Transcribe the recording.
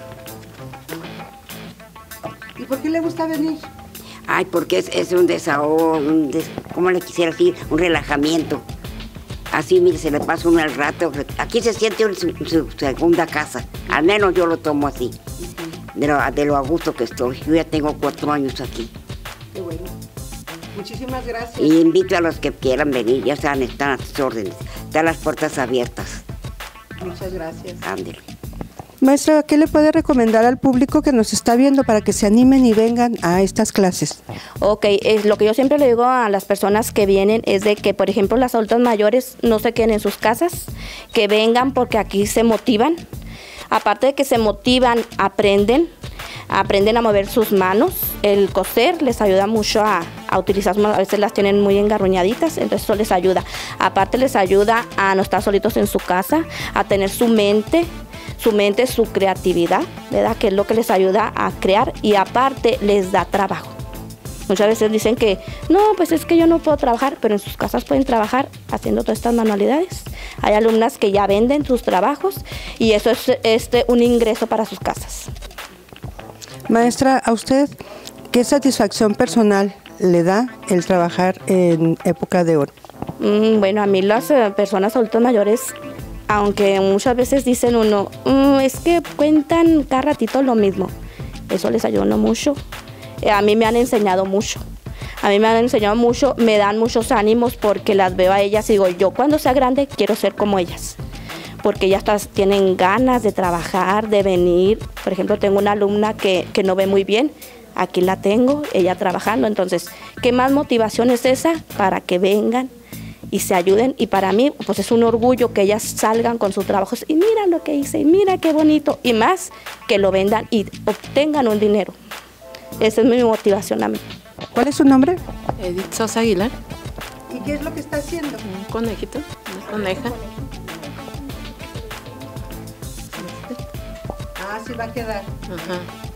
¿Y por qué le gusta venir? Ay, porque es, es un desahogo, un des- ¿cómo le quisiera decir? Un relajamiento. Así, mire, se le pasa uno el rato. Aquí se siente en su, su segunda casa. Al menos yo lo tomo así. De lo, de lo a gusto que estoy. Yo ya tengo cuatro años aquí. Qué bueno. Muchísimas gracias. Y invito a los que quieran venir. Ya saben, están a sus órdenes. Están las puertas abiertas. Muchas gracias. Ándele. Maestra, ¿qué le puede recomendar al público que nos está viendo para que se animen y vengan a estas clases? Ok, es lo que yo siempre le digo a las personas que vienen es de que, por ejemplo, las adultas mayores no se queden en sus casas, que vengan porque aquí se motivan. Aparte de que se motivan, aprenden, aprenden a mover sus manos. El coser les ayuda mucho a, a utilizar, a veces las tienen muy engarruñaditas, entonces eso les ayuda. Aparte les ayuda a no estar solitos en su casa, a tener su mente, su mente, su creatividad, ¿verdad? Que es lo que les ayuda a crear y aparte les da trabajo. Muchas veces dicen que no, pues es que yo no puedo trabajar, pero en sus casas pueden trabajar haciendo todas estas manualidades. Hay alumnas que ya venden sus trabajos y eso es este, un ingreso para sus casas. Maestra, ¿a usted qué satisfacción personal le da el trabajar en época de oro? Mm, bueno, a mí las eh, personas adultas mayores, aunque muchas veces dicen uno, "Mm, es que cuentan cada ratito lo mismo, eso les ayuda mucho. Eh, a mí me han enseñado mucho. A mí me han enseñado mucho, me dan muchos ánimos porque las veo a ellas y digo, yo cuando sea grande quiero ser como ellas. Porque ellas tienen ganas de trabajar, de venir. Por ejemplo, tengo una alumna que, que no ve muy bien, aquí la tengo, ella trabajando. Entonces, ¿qué más motivación es esa para que vengan y se ayuden? Y para mí, pues es un orgullo que ellas salgan con sus trabajos y mira lo que hice, y mira qué bonito. Y más que lo vendan y obtengan un dinero. Esa es mi motivación a mí. ¿Cuál es su nombre? Edith Sosa Aguilar, ¿Y qué es lo que está haciendo? un conejito, una coneja. Ah, sí va a quedar. Ajá.